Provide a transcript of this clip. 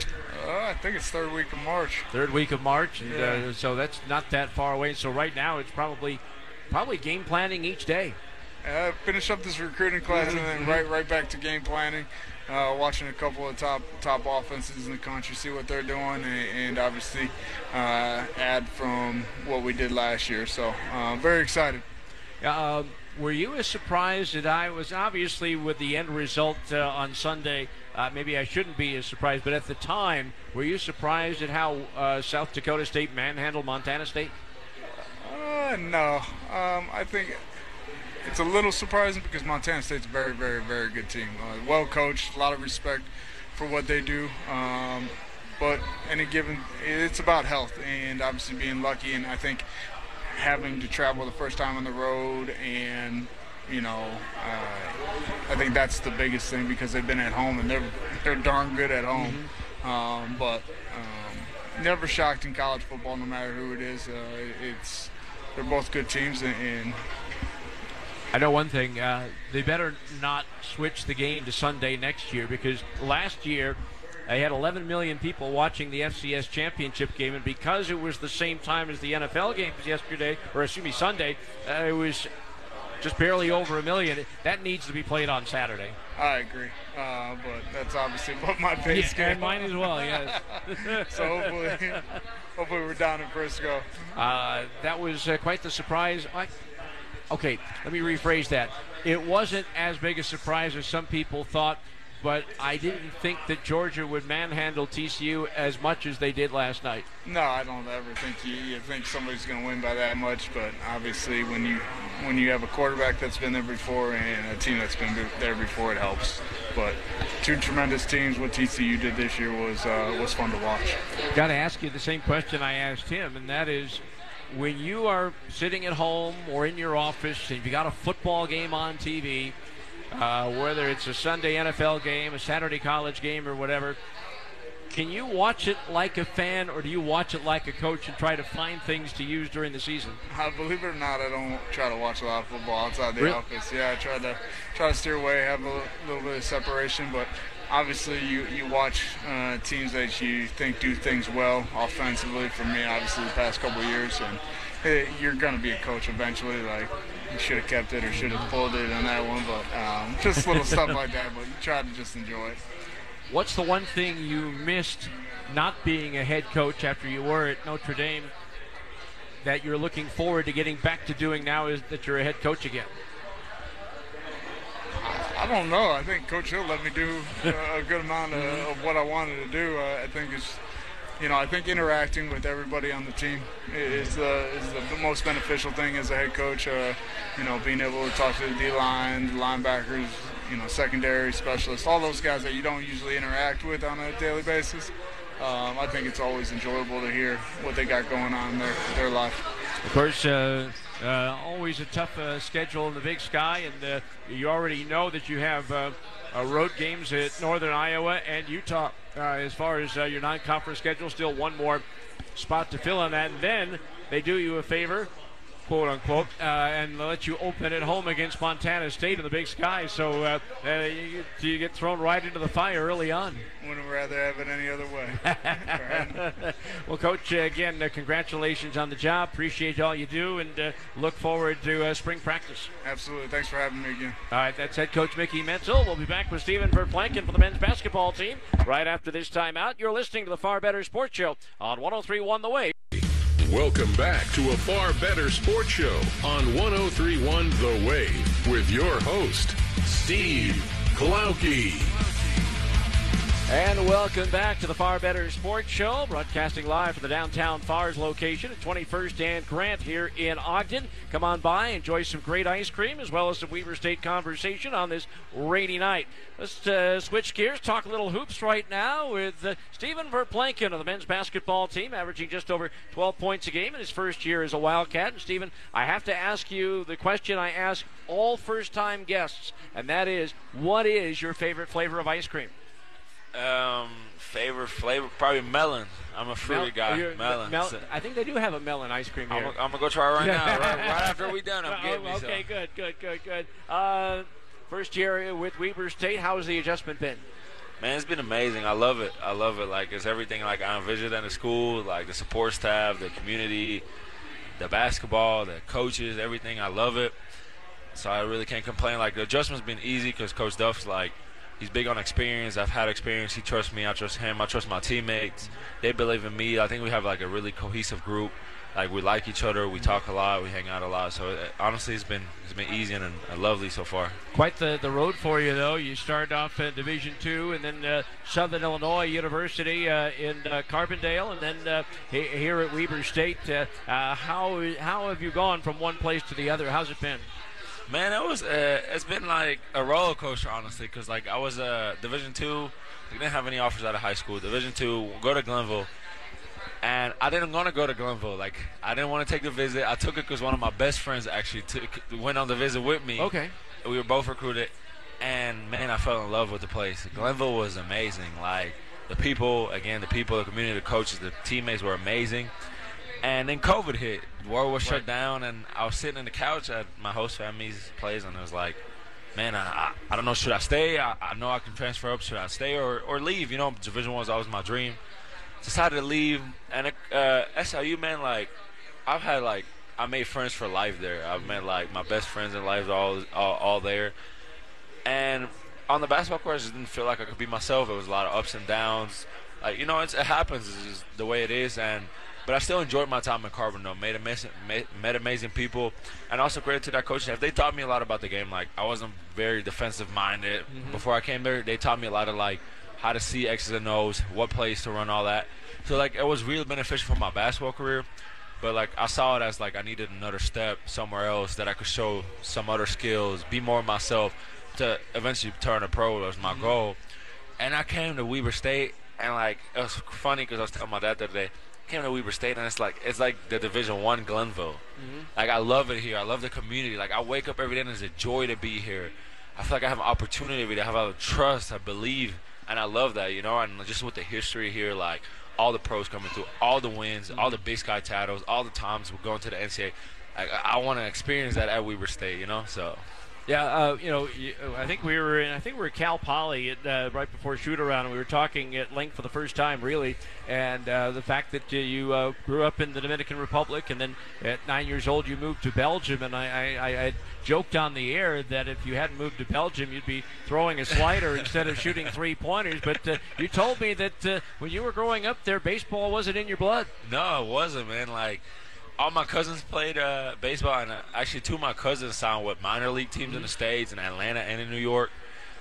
Uh, I think it's third week of March. Third week of March, and yeah. uh, so that's not that far away. So right now, it's probably probably game planning each day. Uh, finish up this recruiting class and then right right back to game planning. Uh, watching a couple of top top offenses in the country, see what they're doing, and, and obviously uh, add from what we did last year. So uh, very excited. Um, were you as surprised as I was? Obviously, with the end result uh, on Sunday, uh, maybe I shouldn't be as surprised. But at the time, were you surprised at how uh, South Dakota State manhandled Montana State? Uh, no, um, I think it's a little surprising because Montana State's a very, very, very good team. Uh, well coached, a lot of respect for what they do. Um, but any given, it's about health and obviously being lucky. And I think having to travel the first time on the road and you know, uh, I think that's the biggest thing because they've been at home and they're they're darn good at home. Mm-hmm. Um, but um, never shocked in college football, no matter who it is. Uh, it's they're both good teams, and, and I know one thing: uh, they better not switch the game to Sunday next year because last year they had 11 million people watching the FCS championship game, and because it was the same time as the NFL games yesterday, or excuse me, Sunday, uh, it was just barely over a million. That needs to be played on Saturday. I agree, uh, but that's obviously what my base yeah, game. mine as well. Yes. so hopefully, hopefully we're down in Frisco. Uh, that was uh, quite the surprise. I, okay, let me rephrase that. It wasn't as big a surprise as some people thought but I didn't think that Georgia would manhandle TCU as much as they did last night. No, I don't ever think you, you think somebody's going to win by that much. But obviously, when you when you have a quarterback that's been there before and a team that's been there before, it helps. But two tremendous teams. What TCU did this year was uh, was fun to watch. Got to ask you the same question I asked him, and that is. When you are sitting at home or in your office and you got a football game on TV, uh, whether it's a Sunday NFL game, a Saturday college game, or whatever. Can you watch it like a fan, or do you watch it like a coach and try to find things to use during the season? Uh, believe it or not, I don't try to watch a lot of football outside the really? office. Yeah, I try to try to steer away, have a little, little bit of separation, but obviously you you watch uh, teams that you think do things well offensively. For me, obviously the past couple years, and hey, you're going to be a coach eventually. Like you should have kept it or should have pulled it on that one, but um, just little stuff like that. But you try to just enjoy it. What's the one thing you missed not being a head coach after you were at Notre Dame that you're looking forward to getting back to doing now is that you're a head coach again? I don't know. I think Coach Hill let me do a good amount of, of what I wanted to do. Uh, I think it's you know, I think interacting with everybody on the team is the is the most beneficial thing as a head coach. Uh, you know, being able to talk to the D line, linebackers, you know, secondary specialists, all those guys that you don't usually interact with on a daily basis. Um, I think it's always enjoyable to hear what they got going on in their their life. Of course. Uh, uh, always a tough uh, schedule in the Big Sky, and uh, you already know that you have uh, road games at Northern Iowa and Utah uh, as far as your non-conference schedule. Still one more spot to fill on that. And then they do you a favor. Quote unquote, uh, and let you open at home against Montana State in the Big Sky. So uh, uh, you, you, get thrown right into the fire early on. Wouldn't rather have it any other way. well, Coach, uh, again, uh, congratulations on the job. Appreciate all you do, and uh, look forward to spring practice. Absolutely. Thanks for having me again. All right, that's head coach Mickey Mitchell. We'll be back with Steven Verplancken for the men's basketball team right after this timeout. You're listening to the Far Better Sports Show on 103.1 The Wave. Welcome back to a far better sports show on 1031 The Wave with your host, Steve Klauke. And welcome back to the Far Better Sports Show, broadcasting live from the downtown Fars location at 21st and Grant here in Ogden. Come on by, enjoy some great ice cream as well as some Weber State conversation on this rainy night. Let's uh, switch gears, talk a little hoops right now with uh, Steven Verplancken of the men's basketball team, averaging just over 12 points a game in his first year as a Wildcat. And Stephen, I have to ask you the question I ask all first-time guests, and that is, what is your favorite flavor of ice cream? Um, favorite flavor probably melon. I'm a fruity Mel- guy. Melon. Mel- I think they do have a melon ice cream here. I'm gonna go try it right now. right, right, after we done, I'm getting oh, Okay, good, good, good, good. Uh, first year with Weber State. How has the adjustment been? Man, it's been amazing. I love it. I love it. Like it's everything like I envisioned in the school, like the support staff, the community, the basketball, the coaches, everything. I love it. So I really can't complain. Like the adjustment's been easy because Coach Duft's like he's big on experience. I've had experience. He trusts me. I trust him. I trust my teammates. They believe in me. I think we have like a really cohesive group. Like we like each other. We talk a lot. We hang out a lot. So it, uh, honestly, it's been it's been easy and, and, lovely so far. Quite the, the road for you though. You started off at Division Two, and then uh, Southern Illinois University uh, in uh, Carbondale, and then uh, here at Weber State. Uh, how how have you gone from one place to the other? How's it been? Man, it was uh, it's been like a roller coaster, honestly, because like I was a uh, Division two, I didn't have any offers out of high school. Division two, go to Glenville, and I didn't want to go to Glenville. Like I didn't want to take the visit. I took it because one of my best friends actually took, went on the visit with me. Okay. We were both recruited, and man, I fell in love with the place. Glenville was amazing. Like the people, again, the people, the community, the coaches, the teammates were amazing. And then COVID hit. The world was right. shut down, and I was sitting in the couch at my host family's place, and it was like, man, I, I, I don't know, should I stay? I, I, know I can transfer up. Should I stay or, or leave? You know, Division One was always my dream. Decided to leave, and uh, SIU, man, like, I've had like, I made friends for life there. I've met like my best friends in life, all all, all there, and on the basketball court, I just didn't feel like I could be myself. It was a lot of ups and downs. Like you know, it happens. It's just the way it is, and but I still enjoyed my time in Carbondale. Made amazing, met amazing people, and also credit to that coaching staff. They taught me a lot about the game. Like I wasn't very defensive minded mm-hmm. before I came there. They taught me a lot of like how to see X's and O's, what plays to run, all that. So like it was really beneficial for my basketball career. But like I saw it as like I needed another step somewhere else that I could show some other skills, be more myself, to eventually turn a pro That was my mm-hmm. goal. And I came to Weber State, and like it was funny because I was telling my dad the other day came to Weber State, and it's like it's like the Division One Glenville. Mm-hmm. Like I love it here. I love the community. Like I wake up every day and it's a joy to be here. I feel like I have an opportunity. I have a trust. I believe, and I love that. You know, and just with the history here, like all the pros coming through, all the wins, mm-hmm. all the Big Sky titles, all the times we're going to the NCAA. I, I want to experience that at Weber State. You know, so. Yeah, uh, you know, I think we were in, I think we were Cal Poly at, uh, right before shoot around, and we were talking at length for the first time, really, and uh, the fact that uh, you uh, grew up in the Dominican Republic, and then at nine years old you moved to Belgium, and I, I, I joked on the air that if you hadn't moved to Belgium, you'd be throwing a slider instead of shooting three pointers. But uh, you told me that when you were growing up there, baseball wasn't in your blood. No, it wasn't, man. Like all my cousins played uh, baseball, and uh, actually two of my cousins signed with minor league teams mm-hmm. in the states, in Atlanta and in New York.